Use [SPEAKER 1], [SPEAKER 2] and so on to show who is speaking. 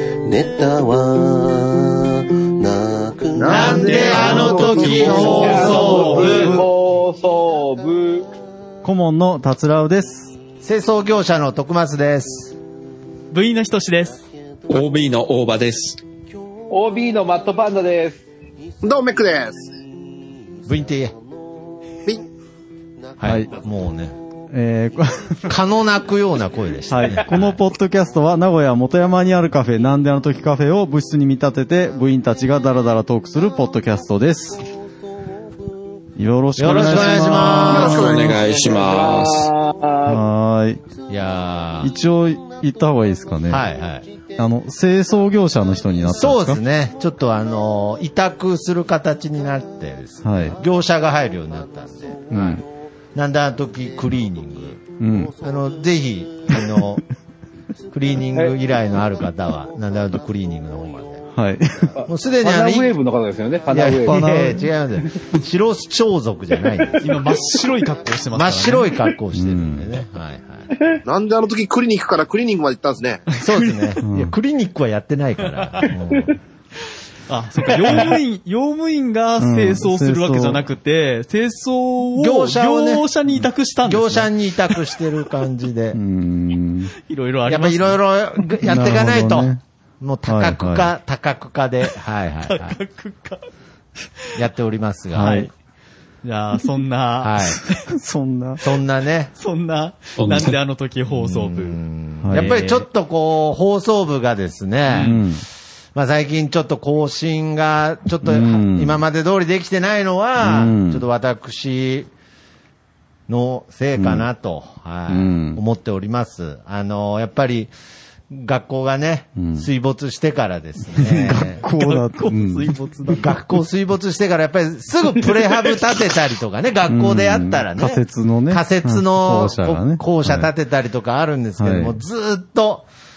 [SPEAKER 1] ネタはなく
[SPEAKER 2] なんであの時放送部
[SPEAKER 3] 放送部。
[SPEAKER 4] 顧問の達郎です。
[SPEAKER 2] 清掃業者の徳松です。
[SPEAKER 5] 部員のひとしです。
[SPEAKER 6] OB の大場です。
[SPEAKER 3] OB のマットパンダです。
[SPEAKER 7] どうもメックです。
[SPEAKER 2] 部員って言
[SPEAKER 7] ピッ
[SPEAKER 2] え。はい。もうね、
[SPEAKER 4] えーこ
[SPEAKER 2] 可能なくような声でした。
[SPEAKER 4] はい。このポッドキャストは名古屋元山にあるカフェ、なんであの時カフェを部室に見立てて、部員たちがダラダラトークするポッドキャストです。よろしくお
[SPEAKER 2] よ
[SPEAKER 4] 願
[SPEAKER 2] ろ
[SPEAKER 4] いし
[SPEAKER 2] しくお願いし
[SPEAKER 4] ま
[SPEAKER 2] ま
[SPEAKER 7] よろしく
[SPEAKER 6] お
[SPEAKER 7] お願いし
[SPEAKER 6] 願いします。
[SPEAKER 4] す。はー
[SPEAKER 2] す。いや
[SPEAKER 4] い。
[SPEAKER 2] ー。
[SPEAKER 4] 一応言った方がいいですかね。
[SPEAKER 2] はいはい。
[SPEAKER 4] あの、清掃業者の人になったん
[SPEAKER 2] そ
[SPEAKER 4] で
[SPEAKER 2] う
[SPEAKER 4] すか
[SPEAKER 2] ですね。ちょっとあのー、委託する形になってですね。
[SPEAKER 4] はい。
[SPEAKER 2] 業者が入るようになったんで。
[SPEAKER 4] うん。
[SPEAKER 2] なんであの時クリーニング。
[SPEAKER 4] うん。
[SPEAKER 2] あの、ぜひ、あの、クリーニング依頼のある方は、なんであの時クリーニングの方まで。
[SPEAKER 4] はい。
[SPEAKER 2] もうすでに
[SPEAKER 3] パ
[SPEAKER 2] あ
[SPEAKER 3] ナ
[SPEAKER 2] の、
[SPEAKER 3] ウェーブの方ですよね、パ
[SPEAKER 2] い
[SPEAKER 3] ナ
[SPEAKER 2] や
[SPEAKER 3] ウ
[SPEAKER 2] い
[SPEAKER 3] ェー
[SPEAKER 4] パ
[SPEAKER 3] ブ。
[SPEAKER 4] ナウ
[SPEAKER 2] やいや、違うんですよ。白装束じゃないんです
[SPEAKER 5] 今真っ白い格好してま
[SPEAKER 2] 真
[SPEAKER 5] すから、
[SPEAKER 2] っ
[SPEAKER 5] ね。
[SPEAKER 2] 白い格好してるんでね。はいは
[SPEAKER 7] なんであの時クリニックからクリニングまで行ったんですね。
[SPEAKER 2] い。そうです
[SPEAKER 4] うん
[SPEAKER 2] ね。いや、クリニックはやってないから。もう
[SPEAKER 5] あ、そっか。用務 員、用務員が清掃するわけじゃなくて、清掃を
[SPEAKER 2] 業者をね
[SPEAKER 5] 業者に委託したんです、ね。
[SPEAKER 2] 業者に委託してる感じで
[SPEAKER 4] うー。ん。
[SPEAKER 5] いろいろあり
[SPEAKER 2] やっ
[SPEAKER 5] ま
[SPEAKER 2] ぱ
[SPEAKER 5] す、
[SPEAKER 2] いろい ろやっていかない
[SPEAKER 4] なるほ
[SPEAKER 2] と
[SPEAKER 4] どね。
[SPEAKER 2] もう多角
[SPEAKER 4] はいは
[SPEAKER 2] 化、多角化で、はいはいは
[SPEAKER 5] 価格か。
[SPEAKER 2] い。やっておりますが。
[SPEAKER 4] は
[SPEAKER 2] はいい。
[SPEAKER 5] じゃあ、そんな、
[SPEAKER 4] そんな。
[SPEAKER 2] そんなね。
[SPEAKER 5] そんな、
[SPEAKER 6] ん
[SPEAKER 5] な
[SPEAKER 6] なん
[SPEAKER 5] であの時放送
[SPEAKER 2] う
[SPEAKER 5] 部。
[SPEAKER 2] ん
[SPEAKER 4] はい
[SPEAKER 2] やっぱりちょっとこう、放送部がです
[SPEAKER 4] う
[SPEAKER 2] ね、
[SPEAKER 4] ん。
[SPEAKER 2] まあ最近ちょっと更新が、ちょっと
[SPEAKER 4] うん
[SPEAKER 2] 今まで通りできてないのは
[SPEAKER 4] うん、
[SPEAKER 2] ちょっと私のせいかなと、はい
[SPEAKER 4] うん
[SPEAKER 2] 思っております。あの、やっぱり、学校がね、
[SPEAKER 4] ん
[SPEAKER 2] 水没してからです ね。
[SPEAKER 4] こうだ
[SPEAKER 5] 学校
[SPEAKER 4] うん
[SPEAKER 5] 水 没だ。
[SPEAKER 2] 学校水没してから、やっぱりすぐプレハブ建てたり とかね、学校であったらね。
[SPEAKER 4] うん仮設のね
[SPEAKER 2] 仮設
[SPEAKER 4] うん校
[SPEAKER 2] の
[SPEAKER 4] 舎がね
[SPEAKER 2] こ校舎建てたりとかあるんですけども、
[SPEAKER 4] はい
[SPEAKER 2] ずーっと